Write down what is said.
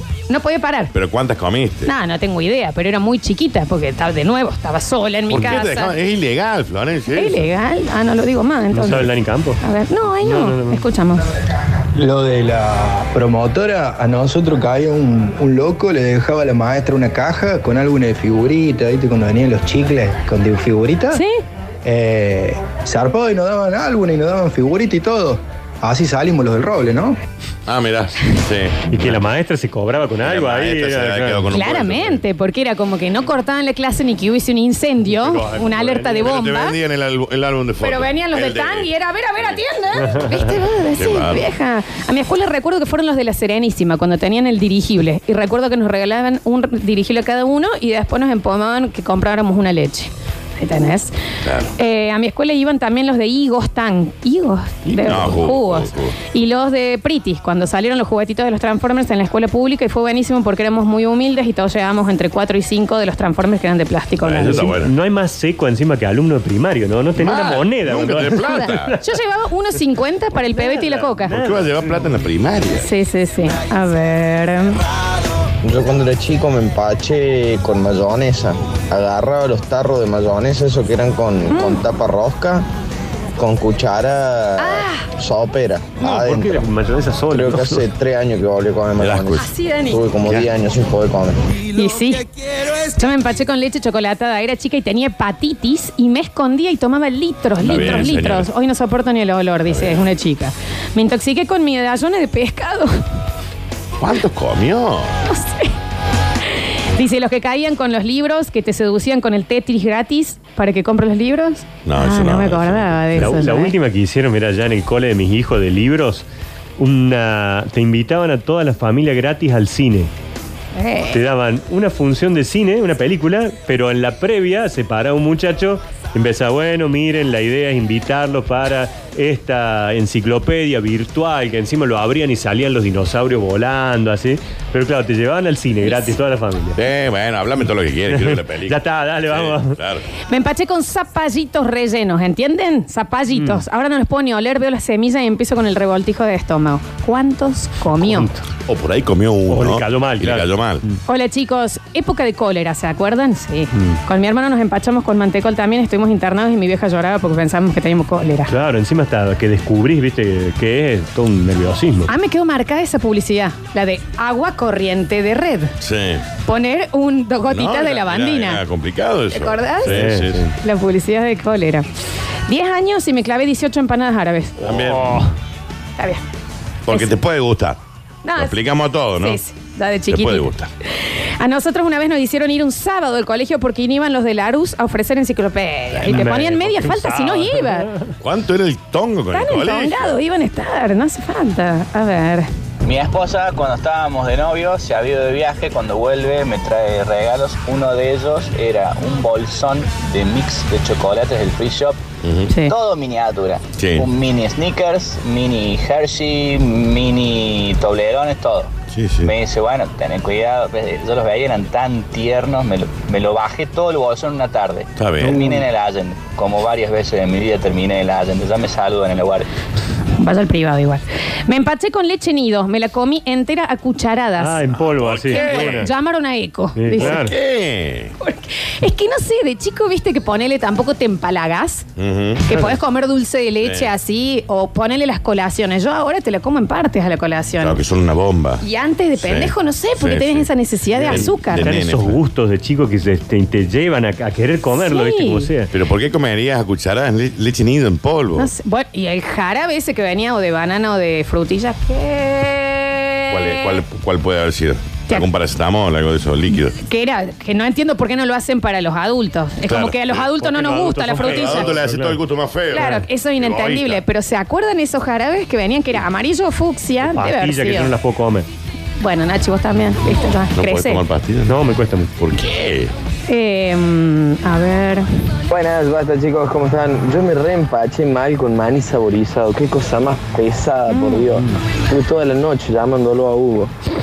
No podía parar. ¿Pero cuántas comiste? No, no tengo idea, pero era muy chiquita porque estaba de nuevo, estaba sola en mi ¿Por qué te casa. dejaban? Es ilegal, Florencia. ¿Es eso. ilegal? Ah, no lo digo más. ¿No Entonces. sabe Dani Campo? A ver, no, ahí no. No, no, no. Escuchamos. Ah. Lo de la promotora, a nosotros caía un, un loco, le dejaba a la maestra una caja con álbumes de figuritas, ¿viste? Cuando venían los chicles con de- figuritas. ¿Sí? Eh, zarpado y nos daban álbumes y nos daban figuritas y todo. Así salimos los del roble, ¿no? Ah, mirá. Sí. Y que la maestra se cobraba con La algo ahí. maestra se era- había quedado con un Claramente, porque era como que no cortaban la clase ni que hubiese un incendio, Pero, una pero alerta de Pero te bomba. vendían el, álbum- el álbum de fotos. Pero venían los El del de- Tang y era, a ver, a ver, atiende. ¿Viste? Vos decís, Qué bárbaro. vieja. A mi escuela recuerdo que fueron los de la Serenísima, cuando tenían el dirigible. Y recuerdo que nos regalaban un r- dirigible a cada uno y después nos empomaban que compráramos una leche. Ahí tenés. Claro. Eh, a mi escuela iban también los de higos Tang. Higos. Y- De no, jugo, jugos. jugo, jugo. Y los de Pritis, cuando salieron los juguetitos de los Transformers en la escuela pública y fue buenísimo porque éramos muy humildes y todos llegábamos entre 4 y 5 de los Transformers que eran de plástico. Ah, ¿no? eso está bueno. No hay más seco encima que alumno de primario, ¿no? No tenía una Mal, moneda. Ah, Nunca ¿no? te plata. Yo llevaba 1.50 para el pebete y la coca. ¿Por qué vas a llevar plata en la primaria? Sí, sí, sí. A ver. Yo cuando era chico me empaché con mayonesa. Agarraba los tarros de mayonesa, esos que eran con, con tapa rosca, con cuchara sopera. No, ¿Por qué adentro. la mayonesa sola? Creo no? que hace tres años que volví a comer Me das mayonesa. cuenta. Sí, Dani. Tuve como Ya. 10 años sin poder comer. Y sí. Yo me empaché con leche chocolatada. Era chica y tenía hepatitis y me escondía y tomaba litros, Está litros, bien, litros. señora. Hoy no soporto ni el olor, dice, es una chica. Me intoxiqué con medallones de pescado. ¿Cuántos comió? No sé. Dice, los que caían con los libros, que te seducían con el Tetris gratis para que compres los libros. No, Ah, eso no, me eso no. acordaba de La, eso. ¿eh? la ¿no? última que hicieron, mira, ya en el cole de mis hijos de libros, una, te invitaban a toda la familia gratis al cine. Eh. Te daban una función de cine, una película, pero en la previa se paraba un muchacho, empezaba, bueno, miren, la idea es invitarlos para esta enciclopedia virtual, que encima lo abrían y salían los dinosaurios volando, así. Pero claro, te llevaban al cine gratis toda la familia. Sí, bueno, háblame todo lo que quieres, quiero ver la película. Ya está, dale, Sí, vamos. Claro. Me empaché con zapallitos rellenos, ¿entienden? Zapallitos. Mm. Ahora no les puedo ni oler, veo las semillas y empiezo con el revoltijo de estómago. ¿Cuántos comió? O por ahí comió uno. O le cayó mal, Y claro. Mm. le cayó mal. Hola chicos, época de cólera, ¿se acuerdan? Sí. Con mi hermano nos empachamos con mantecol también, estuvimos internados y mi vieja lloraba porque pensábamos que teníamos cólera. Claro, encima está que descubrís, viste, que es todo un nerviosismo. Ah, me quedó marcada esa publicidad, la de agua corriente de red. Sí. Poner un dos gotitas No, de era- lavandina. Era, era complicado eso. ¿Te acordás? Sí, sí, Sí, sí. La publicidad de cólera. 10 años y me clavé 18 empanadas árabes. También. Oh. Está bien. Porque te puede gustar. No, Lo explicamos a todos, ¿no? Ah, Sí, sí, ya de Te puede chiquitito. gustar. A nosotros una vez nos hicieron ir un sábado al colegio porque iban los de Larus a ofrecer enciclopedias. Y te Hombre, ponían media ¿por qué un falta si no sábado? iba. ¿Cuánto era el tongo con Tan el colegio? entongados iban a estar, no hace falta. A ver. Mi esposa, cuando estábamos de novios, se había ido de viaje. Cuando vuelve, me trae regalos. Uno de ellos era un bolsón de mix de chocolates del free shop. Sí. Todo miniatura. Sí. Un mini sneakers, mini Hershey, mini Toblerones, todo. Sí, sí. Me dice, bueno, ten cuidado. pues, eh, Yo los veía, eran tan tiernos. Me lo, me lo bajé todo el bolsón en una tarde. Está bien. Terminé en el Allende. Como varias veces en mi vida terminé en el Allende. Ya me saludan en el lugar. Vaya al privado igual. Me empaché con leche nido, me la comí entera a cucharadas. Ah, en polvo, así. Eh, buena. Llamaron a Eco. Sí, dice. claro. ¿Qué? Es que no sé, de chico viste que ponele tampoco te empalagas, Ujú. que podés comer dulce de leche Sí. así, o ponele las colaciones. Yo ahora te la como en partes a la colación. Claro, que son una bomba. Y antes de pendejo, no sé, porque Sí, tenés sí. esa necesidad de, De- azúcar. de- Están nene, esos Fran. gustos de chicos que se- te, te llevan a, a querer comerlo, Sí. ¿viste? Como sea. ¿Pero por qué comerías a cucharadas le- leche nido en polvo? No sé, Bueno, y el jarabe ese que venía o de banana o de frutillas, ¿qué? ¿Cuál, es- cuál, cuál puede haber sido? ¿Qué? ¿Algún paracetamol, algo de esos líquidos? Que era, que no entiendo por qué no lo hacen para los adultos. Es Claro. como que a los adultos no Porque nos los gusta la adultos son Al Sí, frutilla. pegados. adulto le hace claro. todo el gusto más feo. Claro, eh, eso es inentendible. Egoísta. Pero ¿se acuerdan esos jarabes que venían que era amarillo o fucsia? Debe haber Pastillas que yo sido. no las puedo comer. Bueno, Nachi, vos también. Viste, ya ¿No puedes crece. tomar pastillas? No, me cuesta mucho. ¿Por qué? Eh, a ver. Buenas, basta chicos, ¿cómo están? Yo me reempaché mal con maní saborizado, qué cosa más Ah, pesada, por Dios. Estuve toda la noche llamándolo a Hugo.